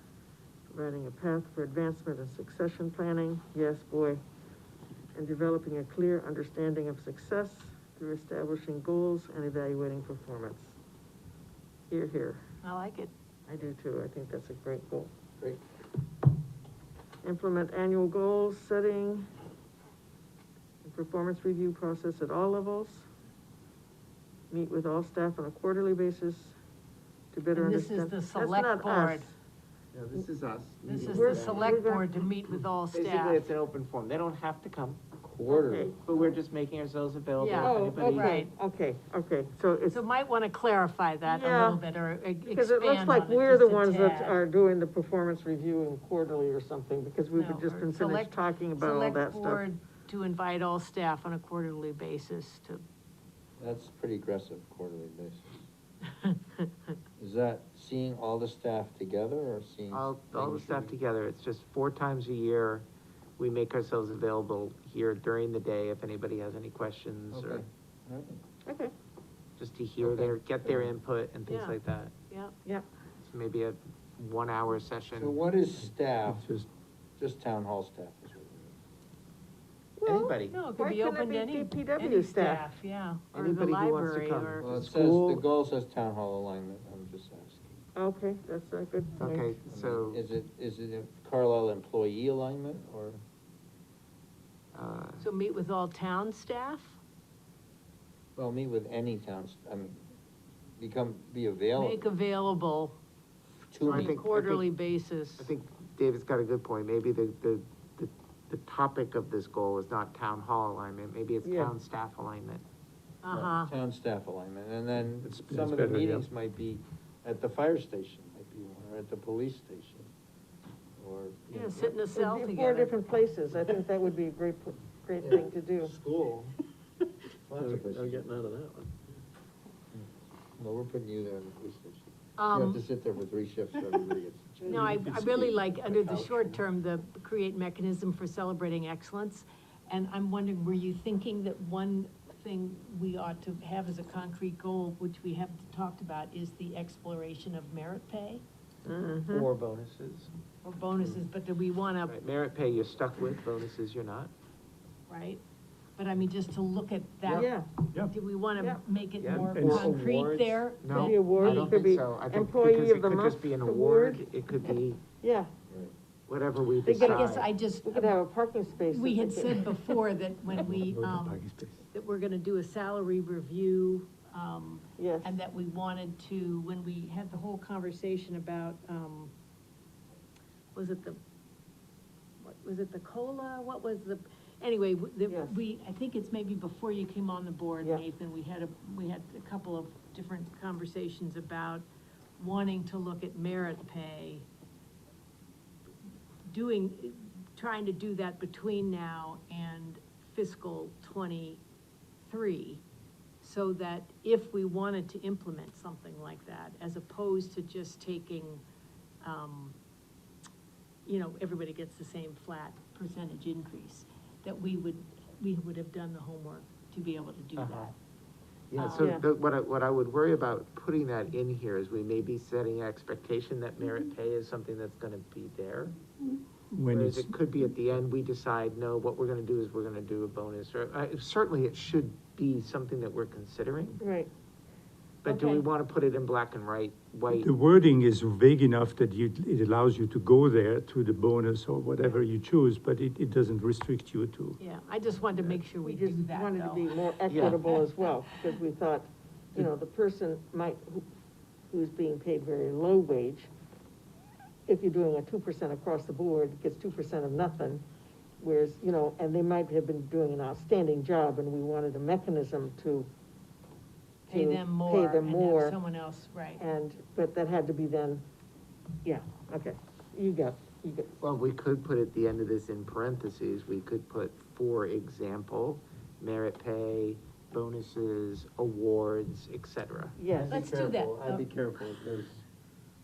providing a path for advancement and succession planning, yes, boy, and developing a clear understanding of success through establishing goals and evaluating performance. Here, here, I like it. I do too, I think that's a great goal. Great. Implement annual goals, setting, and performance review process at all levels. Meet with all staff on a quarterly basis to better And this is understand. the That's select not board. us. Yeah, this is us. This is We're- the we're select gonna- board to meet with all Basically, staff. it's an open forum, they don't have to come, Okay. Quarterly. but we're just making ourselves available Yeah. if Oh, anybody. okay, Right. okay, okay, so it's, So might wanna clarify that a Yeah. little bit, or e- expand on it because it looks like we're the just a ones that tad. are doing the performance review in quarterly or something, because we've No, just or been finished select- talking about all that Select stuff. board to invite all staff on a quarterly basis to, That's pretty aggressive quarterly basis. Is that seeing all the staff together or seeing? All, all the things stuff you- together, it's just four times a year, we make ourselves available here during the day if anybody has any questions or Okay. Alright. Okay, just to hear Okay. their, get their input and things Yeah. like that. yeah, yeah, It's maybe a one-hour session. So what is staff, It's just- just town hall staff? is what we Well, Anybody, no, it Why could be couldn't it open to be any, DPW any staff? staff, yeah, or the Anybody who wants to library, come. need. Well, or, it says, the School- goal says town hall alignment, I'm just asking. okay, that's a good point. okay, I mean, so, Is it, is it a Carlisle employee alignment or? uh, so meet with all town staff? Well, meet with any towns, I mean, become, be Make available available I to on a me. think- quarterly basis. I think David's got a good point, maybe the, the, the, the topic of this goal is not town hall alignment, maybe it's Yeah. town staff alignment. Uh-huh, Town staff alignment, and then Mm-hmm. It's- some it's of the better, yeah. meetings might be at the fire station, might be one, or at the police station, or. you yeah, know, sit in a It'd cell be Four together. different places, I think that would be a great, great thing to do. School. Lots of I'm places. Mm. getting out of that one. Well, we're putting you there in the police station. You have Um, to sit there for three shifts, so everybody gets. No, I, I really like, under the Couch. short term, the create mechanism for celebrating excellence. And I'm wondering, were you thinking that one thing we ought to have as a concrete goal, which we haven't talked about, is the exploration of merit pay Uh-huh. Or bonuses. or bonuses, but that we wanna, Right, Merit pay you're stuck with, bonuses you're not. right? But I mean, just to look at Yeah, that, Yeah. do we Yeah. wanna make it Yeah, more and- concrete Awards? there? No, Could be award, I don't it could think be so. I think employee because of it the could just month be an award. award, it could be yeah, Right. whatever we They I get- guess decide. I just, we could have a parking space. we that had they said could- before that when we, um, that we're gonna do a salary review, um, Yes, and that we wanted to, when we had the whole conversation about, um, was it the, what, was it the COLA, what was the, anyway, w- the- Yes. we, I think it's maybe before you came on the board, Yeah. Nathan, we had a, we had a couple of different conversations about wanting to look at merit pay, doing, trying to do that between now and fiscal twenty-three, so that if we wanted to implement something like that, as opposed to just taking, um, you know, everybody gets the same flat percentage increase, that we would, we would have done the homework to be able to do Uh-huh. that. Yeah, Yeah. so the, what I, what I would worry about putting that in here is we may be setting an expectation that Mm-hmm. merit pay is something that's gonna be there. When Whereas it's, it could be at the end, we decide, no, what we're gonna do is we're gonna do a bonus, or, uh, certainly it should be something that we're considering. right, But do we Okay. wanna put it in black and white, white? the wording is vague enough that you, it allows you to go there to the bonus or whatever you choose, but it, it doesn't restrict you to. Yeah, I just wanted to make sure we we just do that, wanted to though. be more equitable as well, because we thought, you know, the person might, who, who's being paid very low wage, if you're doing a two percent across the board, gets two percent of nothing, whereas, you know, and they might have been doing an outstanding job, and we wanted a mechanism to Pay to them more them and more. have someone else, right. And, but that had to be then, yeah, okay, you got, you got, Well, we could put at the end of this in parentheses, we could put, for example, merit pay, bonuses, awards, et cetera. yes. Let's do that. I'd be careful, because